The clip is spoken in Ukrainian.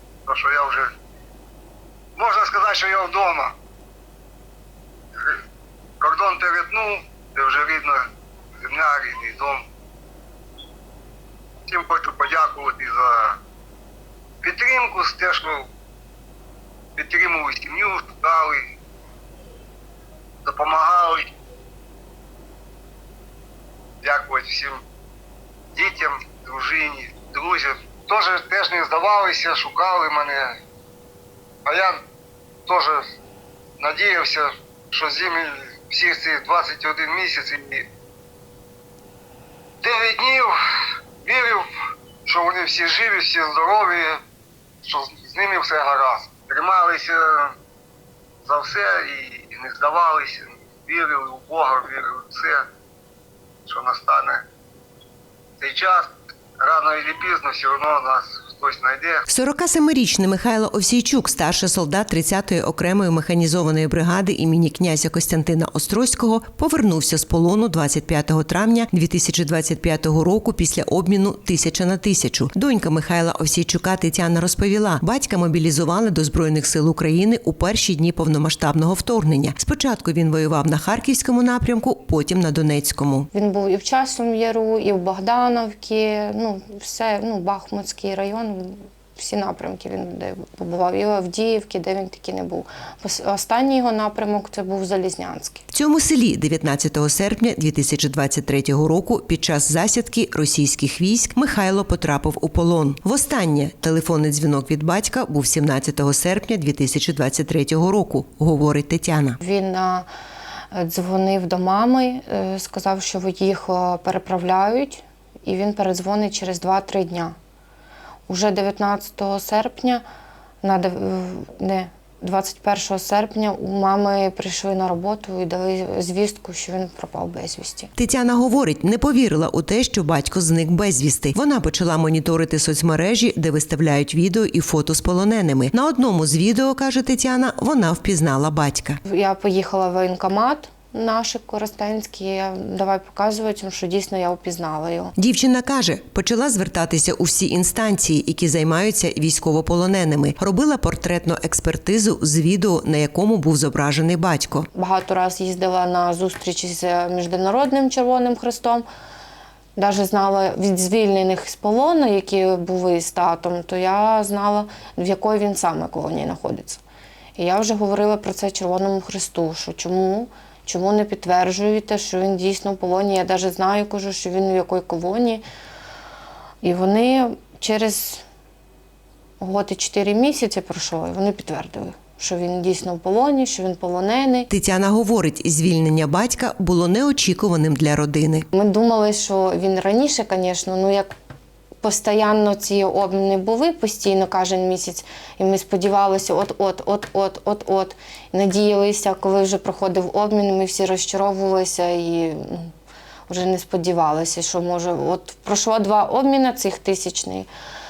тому що я вже можна сказати, що я вдома. Кордон перетнув, це вже рідна земля, рідний дом. Всім хочу подякувати за підтримку, те, що підтримували сім'ю, шукали, допомагали. Дякувати всім дітям, дружині, друзям. Теж теж не здавалися, шукали мене. А я теж надіявся, що зимі всіх цих 21 місяць і 9 днів вірив, що вони всі живі, всі здорові, що з ними все гаразд. Трималися за все і не здавалися, вірили у Бога, вірили в все, що настане цей час. Рано і пізно все одно нас хтось знайде. 47-річний Михайло Овсійчук, старший солдат 30-ї окремої механізованої бригади імені князя Костянтина Острозького, повернувся з полону 25 травня 2025 року після обміну тисяча на тисячу. Донька Михайла Овсійчука Тетяна розповіла, батька мобілізували до збройних сил України у перші дні повномасштабного вторгнення. Спочатку він воював на харківському напрямку, потім на Донецькому. Він був і в Часом Яру, і в Богдановці, ну все, ну Бахмутський район, всі напрямки він де побував. І в Авдіївці, де він таки не був. Останній його напрямок це був Залізнянський. В цьому селі 19 серпня 2023 року під час засідки російських військ Михайло потрапив у полон. Востаннє телефонний дзвінок від батька був 17 серпня 2023 року, говорить Тетяна. Він дзвонив до мами, е, сказав, що їх переправляють, і він передзвонить через 2-3 дня. Уже 19 серпня, на не 21 серпня у мами прийшли на роботу і дали звістку, що він пропав безвісті. Тетяна говорить, не повірила у те, що батько зник безвісти. Вона почала моніторити соцмережі, де виставляють відео і фото з полоненими. На одному з відео каже Тетяна, вона впізнала батька. Я поїхала в воєнкомат наш Коростенський, я давай показувати, що дійсно я впізнала його. Дівчина каже, почала звертатися у всі інстанції, які займаються військовополоненими. Робила портретну експертизу з відео, на якому був зображений батько. Багато раз їздила на зустрічі з Міжнародним Червоним Хрестом. Навіть знала від звільнених з полону, які були з татом, то я знала, в якої він саме колонії знаходиться. І я вже говорила про це Червоному Христу, що чому, чому не підтверджуєте, що він дійсно в полоні. Я навіть знаю, кажу, що він в якої колонії. І вони через год і 4 місяці пройшло, і вони підтвердили, що він дійсно в полоні, що він полонений. Тетяна говорить, звільнення батька було неочікуваним для родини. Ми думали, що він раніше, звісно, ну як постійно ці обміни були постійно кожен місяць, і ми сподівалися, от-от, от-от, от-от. Надіялися, коли вже проходив обмін, ми всі розчаровувалися і ну, вже не сподівалися, що може. От пройшло два обміни цих тисячних.